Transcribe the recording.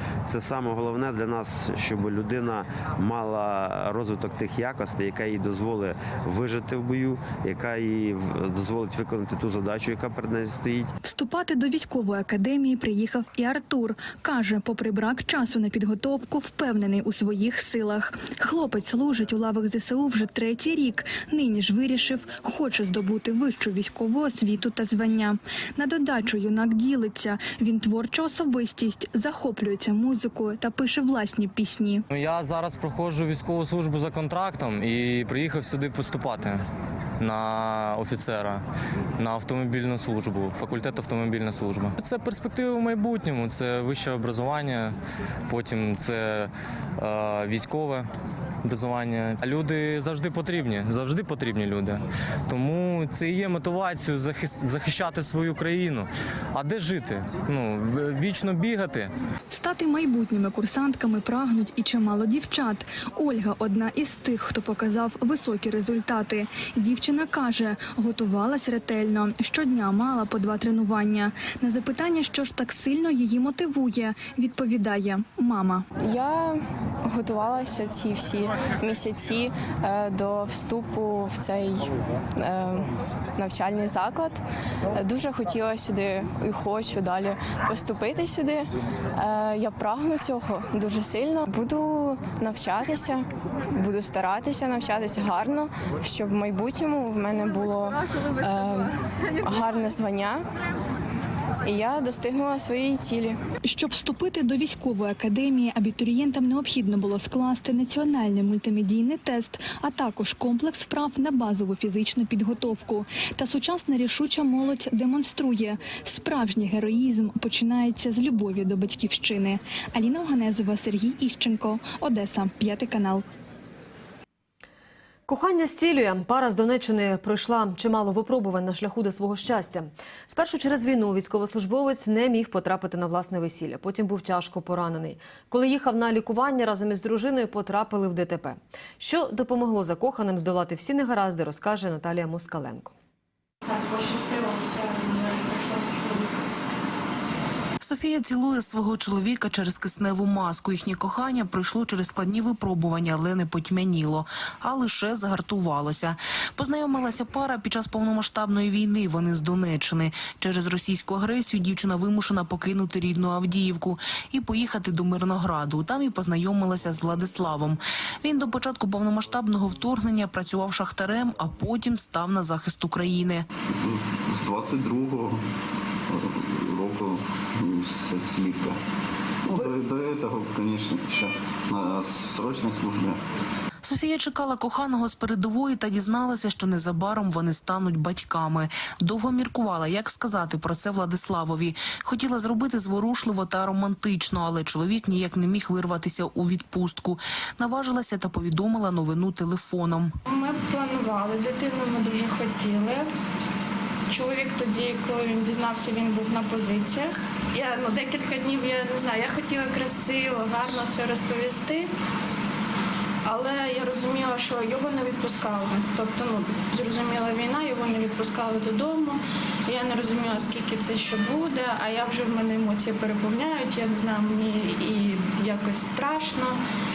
Це саме головне для нас, щоб людина мала розвиток тих якостей, яка їй дозволить вижити в бою, яка їй дозволить виконати ту задачу, яка перед нею стоїть. Вступати до військової академії приїхав і Артур. Каже, попри брак часу на підготовку, впевнений у своїх силах. Хлопець служить у лавах ЗСУ вже третій рік. Нині ж вирішив, хоче здобути вищу військову освіту та звання. На додачу юнак ділиться. Він творча особистість, захоплюється музикою та пише власні пісні. Ну, я зараз проходжу військову службу за контрактом і приїхав сюди поступати на офіцера на автомобільну службу, факультет автомобільна служба. Це перспективи в майбутньому, це вище образування, потім це е, військове образування. А люди завжди потрібні, завжди потрібні люди. Тому це і є мотивацією захищати свою країну. А де жити? Ну вічно бігати. Стати майбутніми курсантками прагнуть і чимало дівчат. Ольга одна із тих, хто показав високі результати. Дівчина Дівчина каже, готувалась ретельно. Щодня мала по два тренування. На запитання, що ж так сильно її мотивує, відповідає мама. Я готувалася ці всі місяці е, до вступу в цей е, навчальний заклад. Дуже хотіла сюди і хочу далі поступити сюди. Е, Я прагну цього дуже сильно. Буду навчатися, буду старатися навчатися гарно, щоб в майбутньому в мене було гарне звання. Я достигнула своєї цілі. Щоб вступити до військової академії, абітурієнтам необхідно було скласти національний мультимедійний тест, а також комплекс вправ на базову фізичну підготовку. Та сучасна рішуча молодь демонструє справжній героїзм починається з любові до батьківщини. Аліна Оганезова, Сергій Іщенко, Одеса, п'ятий канал. Кохання зцілює. Пара з Донеччини пройшла чимало випробувань на шляху до свого щастя. Спершу через війну військовослужбовець не міг потрапити на власне весілля. Потім був тяжко поранений. Коли їхав на лікування разом із дружиною, потрапили в ДТП. Що допомогло закоханим здолати всі негаразди, розкаже Наталія Москаленко. Софія цілує свого чоловіка через кисневу маску. Їхнє кохання пройшло через складні випробування, але не потьмяніло, а лише загартувалося. Познайомилася пара під час повномасштабної війни. Вони з Донеччини. Через російську агресію дівчина вимушена покинути рідну Авдіївку і поїхати до Мирнограду. Там і познайомилася з Владиславом. Він до початку повномасштабного вторгнення працював шахтарем, а потім став на захист України. з 22-го року з слідка. Ну, до, до цього, звісно, ще на срочній службі. Софія чекала коханого з передової та дізналася, що незабаром вони стануть батьками. Довго міркувала, як сказати про це Владиславові. Хотіла зробити зворушливо та романтично, але чоловік ніяк не міг вирватися у відпустку. Наважилася та повідомила новину телефоном. Ми планували дитину, ми дуже хотіли. Чоловік тоді, коли він дізнався, він був на позиціях. Я ну декілька днів я не знаю. Я хотіла красиво, гарно все розповісти. Але я розуміла, що його не відпускали. Тобто, ну зрозуміла війна, його не відпускали додому. Я не розуміла, скільки це що буде. А я вже в мене емоції переповняють. Я не знаю, мені і якось страшно,